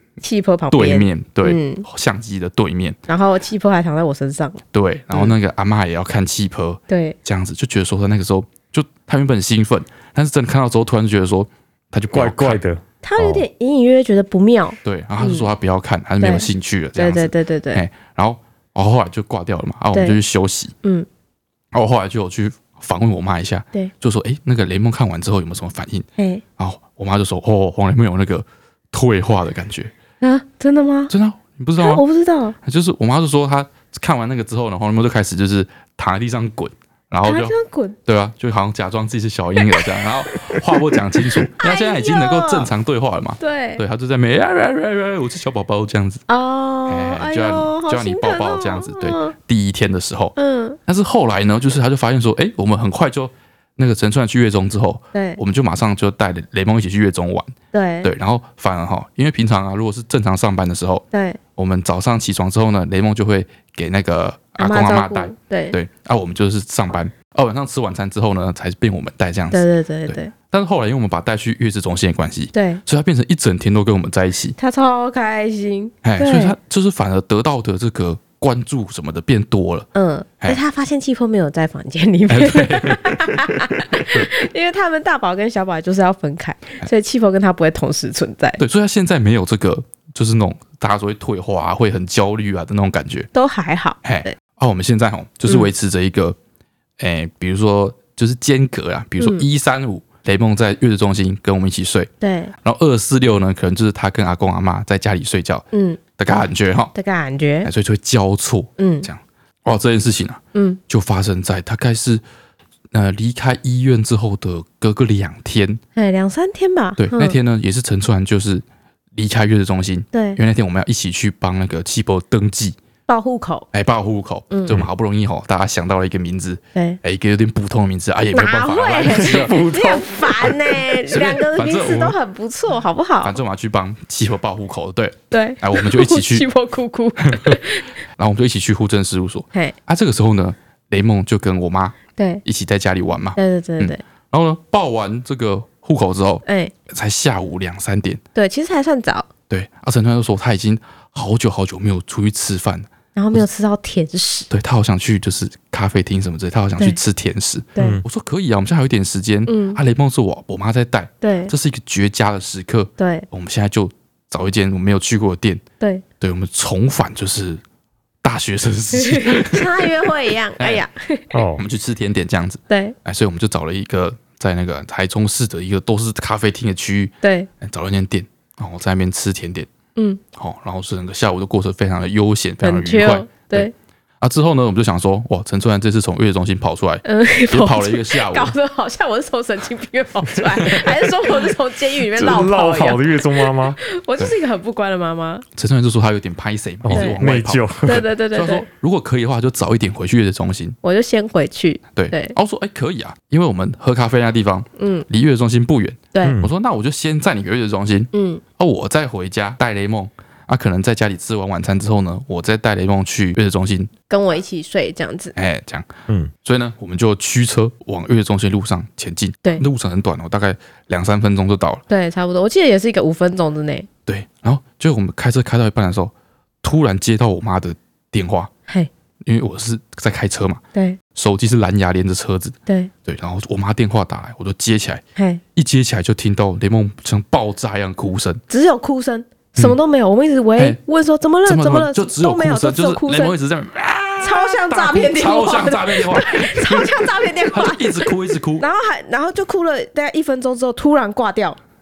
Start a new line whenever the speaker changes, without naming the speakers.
气泡旁边，
对面，对，
嗯，
相机的对面，
然后气泡还躺在我身上，
对，然后那个阿嬷也要看气婆，
对，
这样子就觉得说他那个时候就他原本很兴奋，但是真的看到之后，突然就觉得说他就不要看
怪怪，的，
他
哦
有点隐隐约约觉得不妙，
对，然后他就说他不要看，他就没有
对
兴趣了，这
对
样子
嗯对。对对对，
哎，然后我后来就挂掉了嘛，啊，我们
对
就去休息，
嗯，
然后我后来就有去访问我妈一下，
对，
就说哎，那个雷蒙看完之后有没有什么反应？
哎
然后我妈就说哦，黄雷蒙有那个退化的感觉，
啊，真的吗？
真的啊、你不知
啊
道吗？
我不知道，
就是我妈就说她看完那个之后呢，黄雷蒙就开始就是躺在地上滚。然后
他
就
这样滚，
对啊，就好像假装自己是小婴儿这样，然后话不 讲清楚，因为他现在已经能够正常对话了嘛。
对
对，他就在那边，哎哎哎哎我是小宝宝这样子。
哦，
哎
哎
就让
呦，
你就让你抱抱这样子对
对，
第一天的时候，
哦嗯，
但是后来呢，就是他就发现说，哎、我们很快就那个陈川去月中之后，
对
我们就马上就带雷雷蒙一起去月中玩，
对
对，然后反而哈，因为平常啊，如果是正常上班的时候，
对，
我们早上起床之后呢，雷蒙就会给那个阿公
嬷
阿
照
嬷
顾
带，，
对
对，啊，我们就是上班，啊，晚上吃晚餐之后呢，才变我们带这样子，
对对对对
但是后来因为我们把他带去月子中心的关系。
对，
所以他变成一整天都跟我们在一起，
他超开心，
哎，
对
所以他就是反而得到的这个关注什么的变多了，
嗯，
哎
但是他发现气泡没有在房间里面， 因为他们大宝跟小宝就是要分开，所以气泡跟他不会同时存在，
哎对，所以他现在没有这个，就是那种大家说会退化、啊、会很焦虑啊的那种感觉。
都还好，
嘿
对，嗯
啊，我们现在哦，就是维持着一个，诶、比如说就是间隔啊，比如说
嗯
一三五，雷梦在月子中心跟我们一起睡，
对，
然后二四六呢，可能就是他跟阿公阿妈在家里睡觉
嗯，
的感觉哈、
这个感
哎
觉，
所以就会交错。
嗯
哦，这件事情啊，
嗯，
就发生在大概是呃离开医院之后的隔个两天，
哎，两三天吧，
对，
嗯
那，天呢也是陈川就是离开月子中心，
对
因，为那天我们要一起去帮那个七伯登记，
报户口，
哎，报户口，所
嗯
以我们好不容易吼，大家想到了一个名字，
对，
哎，一个有点普通的名字，啊，也没有办
哪
法，
会？
啊
普
你很烦呢、
随便
两个
反
名
正我
字都很不错，好不好
反？正我们要去帮七伯报户口，对，
对，
哎，我 们就一起去
气，泡哭哭，
然后我们就一起去户政事务所，
嘿，
啊，这个时候呢，雷梦就跟我妈
对，
一起在家里玩嘛，
对对对对，
然后呢，报完这个户口之后，
哎、
才下午两三点，
对，其实还算早，
对，阿陈川就说他已经好久好久没有出去吃饭了，
然后没有吃到甜食，
对他好想去就是咖啡厅什么之类，他好想去
对
吃甜食，
对、
嗯
我说可以啊，我们现在还有一点时间，
嗯
啊，雷梦说我我妈在带。
对
这是一个绝佳的时刻。
对
我们现在就找一间我没有去过的店，
对，
对我们重返就是大学生 时期，
像他约会一样， 哎呀，
我
哦，
们去吃甜点这样子。
对
哎，所以我们就找了一个在那个台中市的一个都是咖啡厅的区域，
对，
哎找了一间店，然后在那边吃甜点。
嗯，
好，然后整个下午的过程非常的悠闲，非常的
很
愉快
chill，。对，
啊，之后呢，我们就想说，哇，陈春兰这次从月子中心跑出来，
嗯，
也跑了一个下午，
搞得好像我是从神经病院跑出来， 还是说我是从监 狱里面
这
绕
是
跑
落
一样
跑的月中妈妈，
我就是一个很不乖的妈 妈，
陈春兰就说她有点拍谁，一直
哦
往外
内
跑。
疚，
对对对对
所以她说
对，，
如果可以的话，就早一点回去月子中心。
我就先回去，
对，
对
然后我说哎、可以啊，因为我们喝咖啡那地方
嗯
离月子中心不远，
对，
嗯
我说那我就先载你回月子中心，
嗯
啊，我再回家带雷梦，啊，可能在家里吃完晚餐之后呢，我再带雷梦去月子中心，
跟我一起睡这样子。
哎，这样，
嗯，
所以呢，我们就驱车往月子中心路上前进。
对
路程很短哦，大概两三分钟就到了。
对，差不多。我记得也是一个五分钟之内。
对，然后就我们开车开到一半的时候，突然接到我妈的电话，
嘿，
因为我是在开车嘛，
对
手机是蓝牙连着车子，
对，
对，然后我妈电话打来，我就接起来，
嘿，
一接起来就听到雷梦像爆炸一样哭声，
只有哭声，什么都没有。我们一直喂
嘿
问说怎么了，
怎
怎
么
么了，
就只有
都没有，
哭
就
声，
只
就
有
是
哭
雷梦
声
一，直在啊，
超像诈骗电
超
话
像
的，
诈骗 电话，
超像诈骗电
她
话。
就一直哭一直哭，
然后还，然后就哭了大概一分钟之后，突然挂掉，